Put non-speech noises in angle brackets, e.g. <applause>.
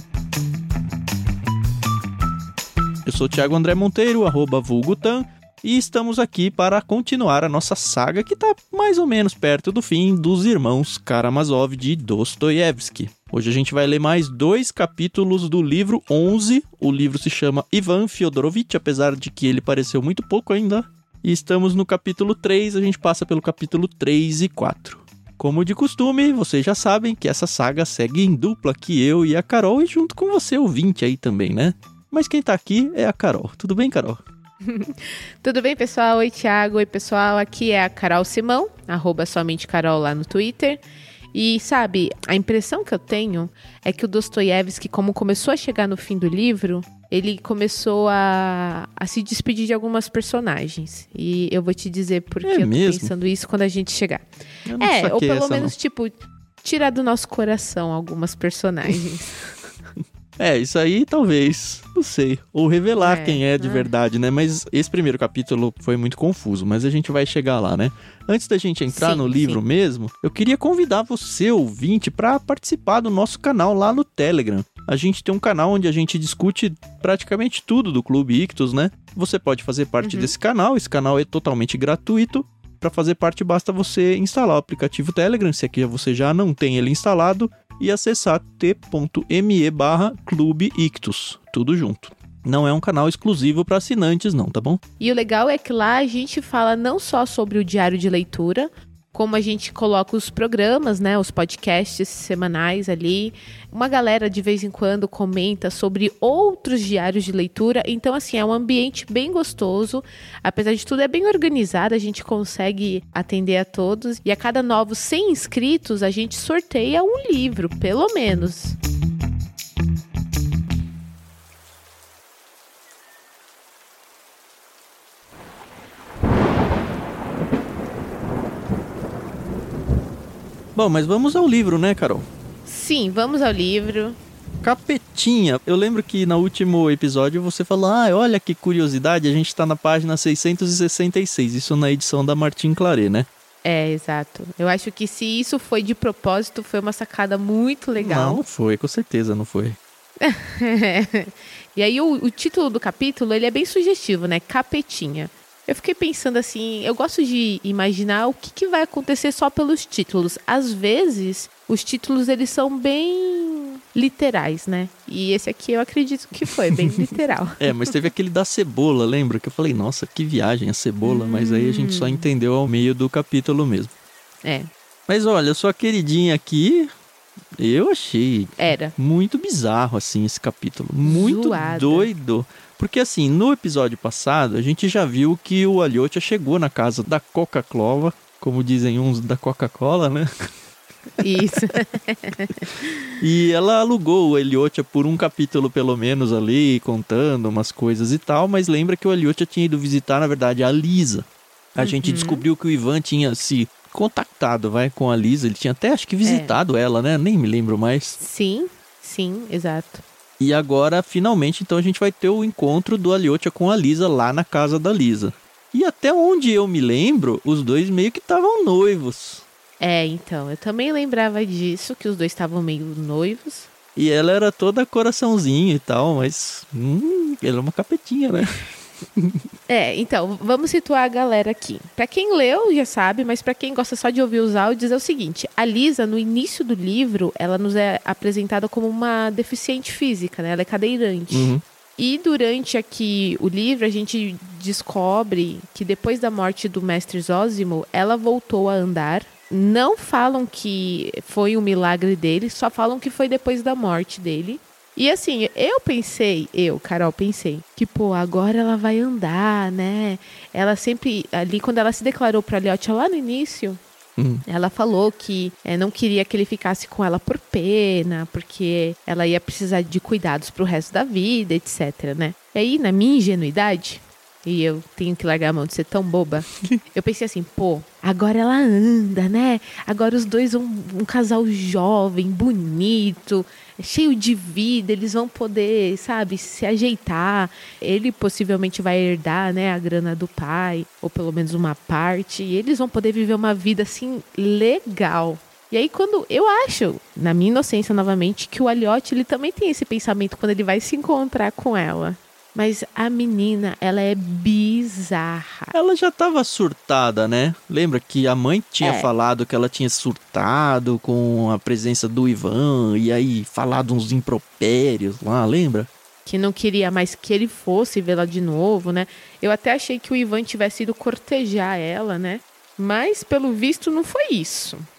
Eu sou Thiago André Monteiro, arroba vulgutan, e estamos aqui para continuar a nossa saga que está mais ou menos perto do fim dos irmãos Karamazov de Dostoiévski. Hoje a gente vai ler mais dois capítulos do livro 11. O livro se chama Ivan Fyodorovitch, apesar de que ele pareceu muito pouco ainda. E estamos no capítulo 3, a gente passa pelo capítulo 3 e 4. Como de costume, vocês já sabem que essa saga segue em dupla aqui eu e a Carol e junto com você, ouvinte aí também, né? Mas quem tá aqui é a Carol. Tudo bem, Carol? <laughs> Tudo bem, pessoal? Oi, Thiago. Oi, pessoal. Aqui é a Carol Simão, arroba somente Carol lá no Twitter. E, sabe, a impressão que eu tenho é que o Dostoiévski, como começou a chegar no fim do livro, ele começou a, a se despedir de algumas personagens. E eu vou te dizer porque É eu tô mesmo? pensando isso quando a gente chegar. Não É, ou pelo menos, tipo, tirar do nosso coração algumas personagens. <laughs> É, isso aí talvez, não sei. Ou revelar É, quem é de ah. verdade, né? Mas esse primeiro capítulo foi muito confuso, mas a gente vai chegar lá, né? Antes da gente entrar Sim, no livro sim. mesmo, eu queria convidar você, ouvinte, para participar do nosso canal lá no Telegram. A gente tem um canal onde a gente discute praticamente tudo do Clube Ictus, né? Você pode fazer parte Uhum. desse canal, esse canal é totalmente gratuito. Para fazer parte, basta você instalar o aplicativo Telegram, se aqui você já não tem ele instalado, e acessar t.me barra Clube Ictus, tudo junto. Não é um canal exclusivo para assinantes, não, tá bom? E o legal é que lá a gente fala não só sobre o diário de leitura, como a gente coloca os programas, né, os podcasts semanais ali. Uma galera de vez em quando comenta sobre outros diários de leitura. Então, assim, é um ambiente bem gostoso. Apesar de tudo, é bem organizado, a gente consegue atender a todos. E a cada novos 100 inscritos, a gente sorteia um livro, pelo menos. Bom, mas vamos ao livro, né, Carol? Sim, vamos ao livro. Capetinha. Eu lembro que no último episódio você falou: ah, olha que curiosidade, a gente tá na página 666, isso na edição da Martin Claret, né? É, exato. Eu acho que se isso foi de propósito, foi uma sacada muito legal. Não foi, com certeza não foi. <laughs> e aí o, o título do capítulo, ele é bem sugestivo, né? Capetinha. Eu fiquei pensando assim, eu gosto de imaginar o que, que vai acontecer só pelos títulos. Às vezes, os títulos eles são bem literais, né? E esse aqui eu acredito que foi bem <laughs> literal. É, mas teve aquele da cebola, lembra? Que eu falei, nossa, que viagem a cebola, mas aí a gente só entendeu ao meio do capítulo mesmo. É, Mas olha, sua queridinha aqui, eu achei era. muito bizarro, assim, esse capítulo. Muito Zoada. doido. Porque, assim, no episódio passado, a gente já viu que o Aliotia chegou na casa da Coca-Cola, como dizem uns da Coca-Cola, né? Isso. <laughs> E ela alugou o Eliotia por um capítulo, pelo menos, ali, contando umas coisas e tal. Mas lembra que o Eliotia tinha ido visitar, na verdade, a Lisa. A gente descobriu que o Ivan tinha se contactado, vai, com a Lisa. Ele tinha até, acho que, visitado ela, né? Nem me lembro mais. sim, sim, exato. E agora, finalmente, então a gente vai ter o encontro do Aliotia com a Lisa lá na casa da Lisa. E até onde eu me lembro, os dois meio que estavam noivos. É, então, eu também lembrava disso, que os dois estavam meio noivos. E ela era toda coraçãozinho e tal, mas. Hum, ela é uma capetinha, né? <laughs> É, então, vamos situar a galera aqui. Pra quem leu, já sabe, mas pra quem gosta só de ouvir os áudios, é o seguinte: a Lisa, no início do livro, ela nos é apresentada como uma deficiente física, né? Ela é cadeirante. Uhum. E durante aqui o livro, a gente descobre que depois da morte do mestre Zósimo, ela voltou a andar. Não falam que foi um milagre dele, só falam que foi depois da morte dele. E assim, eu pensei, eu, Carol, pensei, que, pô, agora ela vai andar, né? Ela sempre, ali, quando ela se declarou pra Liotia lá no início, Hum. ela falou que eh, não queria que ele ficasse com ela por pena, porque ela ia precisar de cuidados pro resto da vida, etc, né? E aí, na minha ingenuidade, e eu tenho que largar a mão de ser tão boba. eu pensei assim, pô, agora ela anda, né? Agora os dois vão um casal jovem, bonito, cheio de vida, eles vão poder, sabe, se ajeitar. Ele possivelmente vai herdar, né, a grana do pai, ou pelo menos uma parte, e eles vão poder viver uma vida assim legal. E aí, quando eu acho, na minha inocência novamente, que o Aliotti ele também tem esse pensamento quando ele vai se encontrar com ela. Mas a menina, ela é bizarra. Ela já tava surtada, né? Lembra que a mãe tinha É. falado que ela tinha surtado com a presença do Ivan e aí falado uns impropérios lá, lembra? Que não queria mais que ele fosse vê-la de novo, né? Eu até achei que o Ivan tivesse ido cortejar ela, né? Mas, pelo visto, não foi isso.